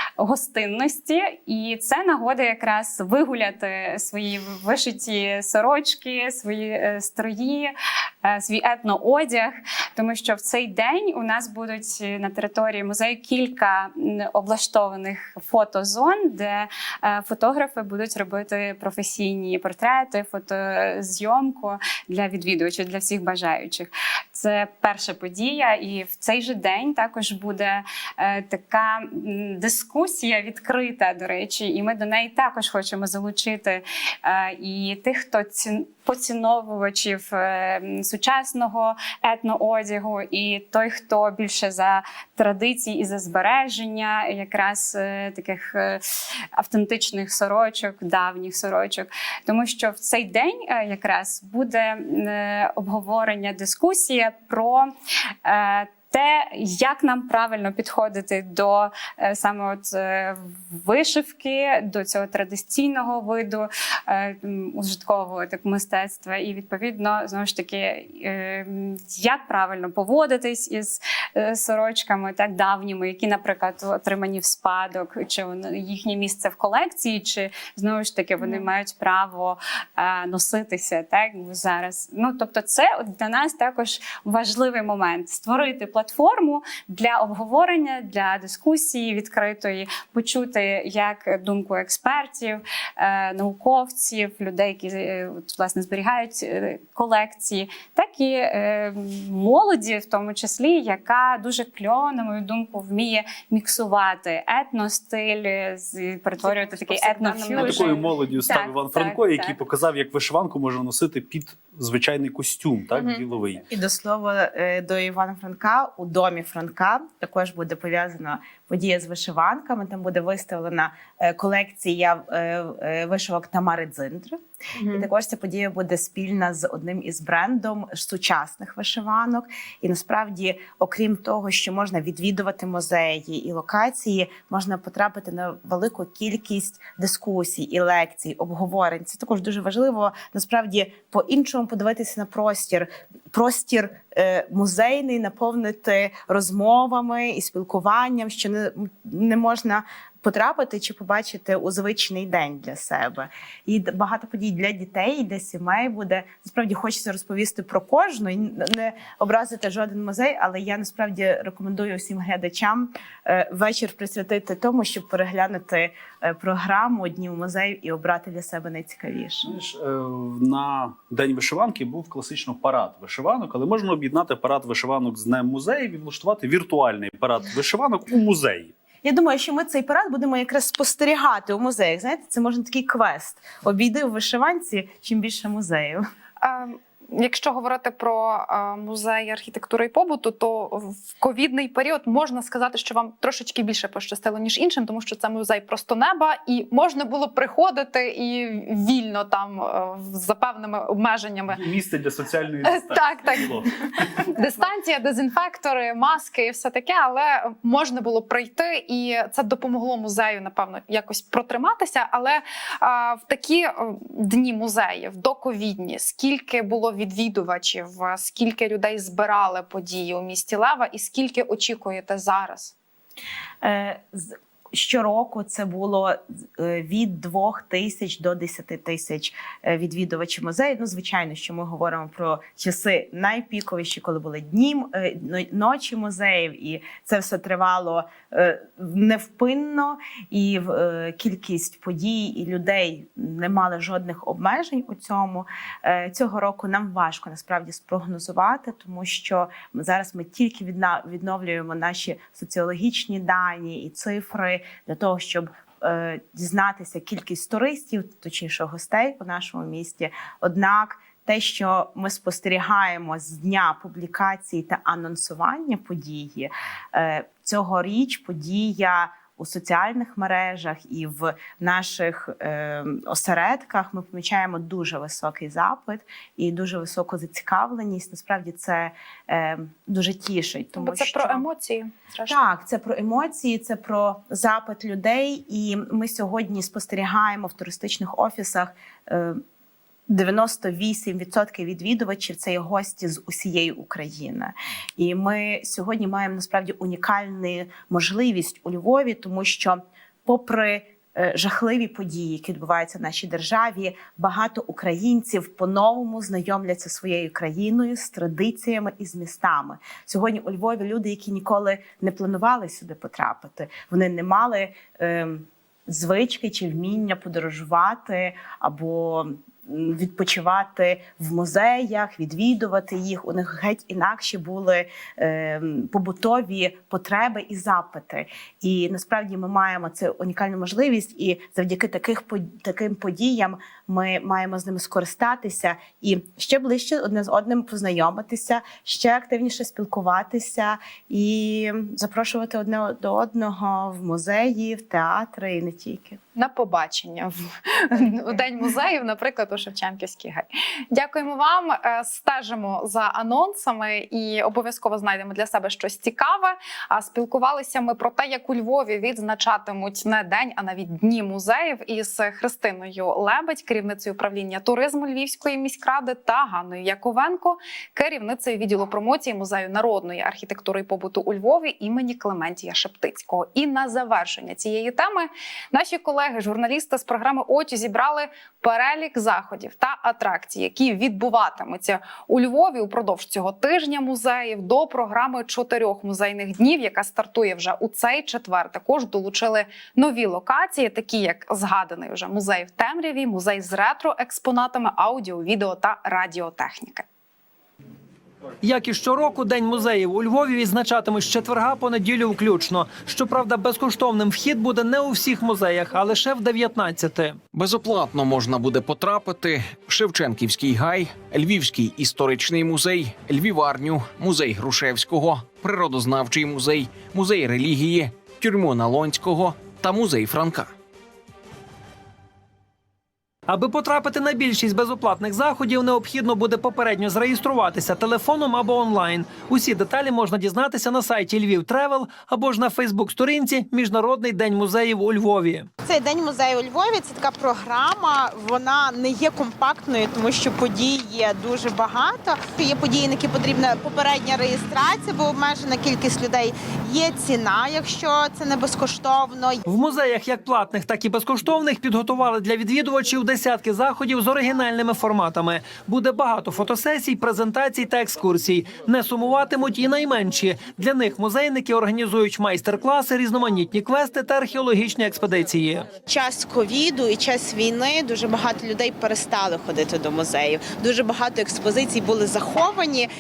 гостинності. І це нагода якраз вигуляти свої вишиті сорочки, свої е, строї, е, свій етноодяг, тому що в цей день у нас будуть е, на території музею кілька облаштованих фотозон, де фотографи будуть робити професійні портрети, фотозйомку для відвідувачів, для всіх бажаючих. Це перша подія, і в цей же день також буде е, така дискусія відкрита, до речі, і ми до неї також хочемо залучити е, і тих, хто ці поціновувачів е, сучасного етноодягу, і той, хто більше за традиції і за збереження якраз таких автентичних сорочок, давніх сорочок, тому що в цей день якраз буде обговорення, дискусія про. Те, як нам правильно підходити до е, саме от е, вишивки, до цього традиційного виду е, ужиткового так мистецтва, і відповідно знову ж таки, як правильно поводитись із сорочками так давніми, які, наприклад, отримані в спадок, чи їхнє місце в колекції, чи знову ж таки вони Мгм. мають право носитися так зараз. Ну тобто, це для нас також важливий момент створити платформу для обговорення, для дискусії відкритої, почути як думку експертів, е, науковців, людей, які е, от, власне зберігають е, колекції, так і молоді, в тому числі, яка дуже кльово, на мою думку, вміє міксувати етностиль, з- перетворювати такий Ну, такою молоддю став Іван Франко, який показав, як вишиванку можна носити під звичайний костюм, так угу. діловий. І до слова е, до Івана Франка у домі Франка також буде пов'язана подія з вишиванками. Там буде виставлена е, колекція е, вишивок Тамари Дзиндри. І також ця подія буде спільна з одним із брендом сучасних вишиванок. І насправді, окрім того, що можна відвідувати музеї і локації, можна потрапити на велику кількість дискусій і лекцій, обговорень. Це також дуже важливо. Насправді, по-іншому подивитися на простір. Простір е, музейний наповнити розмовами і спілкуванням, що не, не можна потрапити чи побачити у звичний день для себе. І багато подій для дітей, для сімей буде. Насправді хочеться розповісти про кожну і не образити жоден музей, але я насправді рекомендую всім глядачам е, вечір присвятити тому, щоб переглянути е, програму Днів музею і обрати для себе найцікавіше. Е, на день вишиванки був класично парад вишиванок, але можна об'єднати парад вишиванок з днем музеїв і влаштувати віртуальний парад вишиванок у музеї. Я думаю, що ми цей парад будемо якраз спостерігати у музеях. Знаєте, це можна такий квест. Обійди у вишиванці чим більше музеїв. Якщо говорити про е, музей архітектури і побуту, то в ковідний період можна сказати, що вам трошечки більше пощастило ніж іншим, тому що це музей просто неба, і можна було приходити і вільно там е, за певними обмеженнями. Місце для соціальної Е, дистанції. так, так. Дистанція, дезінфектори, маски і все таке, але можна було пройти, і це допомогло музею, напевно, якось протриматися. Але в такі дні музеїв доковідні, скільки було відвідувачів, е, скільки людей збирали події у місті Лева, і скільки очікуєте зараз? Щороку це було е, від 2 тисяч до 10 тисяч е, відвідувачів музею. Ну, звичайно, що ми говоримо про часи найпіковіші, коли були дні е, ночі музеїв, і це все тривало невпинно, і кількість подій і людей не мали жодних обмежень у цьому. Цього року нам важко насправді спрогнозувати, тому що зараз ми тільки відновлюємо наші соціологічні дані і цифри для того, щоб е, дізнатися кількість туристів, точніше гостей у нашому місті. Однак те, що ми спостерігаємо з дня публікації та анонсування події, е, цьогоріч подія. У соціальних мережах і в наших е, осередках ми помічаємо дуже високий запит і дуже високу зацікавленість. Насправді це е, дуже тішить, тому Бо це що про емоції. так, це про емоції, це про запит людей. І ми сьогодні спостерігаємо в туристичних офісах. е, 98% відвідувачів це є гості з усієї України, і ми сьогодні маємо насправді унікальну можливість у Львові, тому що, попри е, жахливі події, які відбуваються в нашій державі, багато українців по-новому знайомляться зі своєю країною, з традиціями і з містами. Сьогодні у Львові люди, які ніколи не планували сюди потрапити, вони не мали. Е, Звички чи вміння подорожувати або відпочивати в музеях, відвідувати їх. У них геть інакші були е, побутові потреби і запити. І насправді ми маємо цю унікальну можливість, і завдяки таких таким подіям ми маємо з ними скористатися і ще ближче одне з одним познайомитися, ще активніше спілкуватися і запрошувати одне до одного в музеї, в театри і не тільки. На побачення в у день музеїв, наприклад, у Шевченківській гай. Дякуємо вам. Е, Стежимо за анонсами і обов'язково знайдемо для себе щось цікаве. А спілкувалися ми про те, як у Львові відзначатимуть не день, а навіть дні музеїв із Христиною Лебедь, керівницею управління туризму Львівської міськради, та Ганною Яковенко, керівницею відділу промоції музею народної архітектури і побуту у Львові імені Клементія Шептицького. І на завершення цієї теми наші колеги, журналісти з програми Оті зібрали перелік заходів та атракцій, які відбуватимуться у Львові упродовж цього тижня музеїв до програми чотирьох музейних днів, яка стартує вже у цей четвер. Також долучили нові локації, такі як згаданий вже музей в темряві, музей з ретро експонатами аудіо, відео та радіотехніки. Як і щороку, день музеїв у Львові відзначатимуть з четверга по неділю включно. Щоправда, безкоштовним вхід буде не у всіх музеях, а лише в 19. Безоплатно можна буде потрапити Шевченківський гай, Львівський історичний музей, Львіварню, музей Грушевського, природознавчий музей, музей релігії, тюрму Налонського та музей Франка. Аби потрапити на більшість безоплатних заходів, необхідно буде попередньо зареєструватися телефоном або онлайн. Усі деталі можна дізнатися на сайті Львів Тревел або ж на Фейсбук-сторінці Міжнародний день музеїв у Львові. Цей день музею у Львові це така програма. Вона не є компактною, тому що подій є дуже багато. Є події, на які потрібна попередня реєстрація, бо обмежена кількість людей. Є ціна, якщо це не безкоштовно. В музеях як платних, так і безкоштовних підготували для відвідувачів десятки заходів з оригінальними форматами. Буде багато фотосесій, презентацій та екскурсій. Не сумуватимуть і найменші. Для них музейники організують майстер-класи, різноманітні квести та археологічні експедиції. Час ковіду і час війни дуже багато людей перестали ходити до музеїв. Дуже багато експозицій були заховані,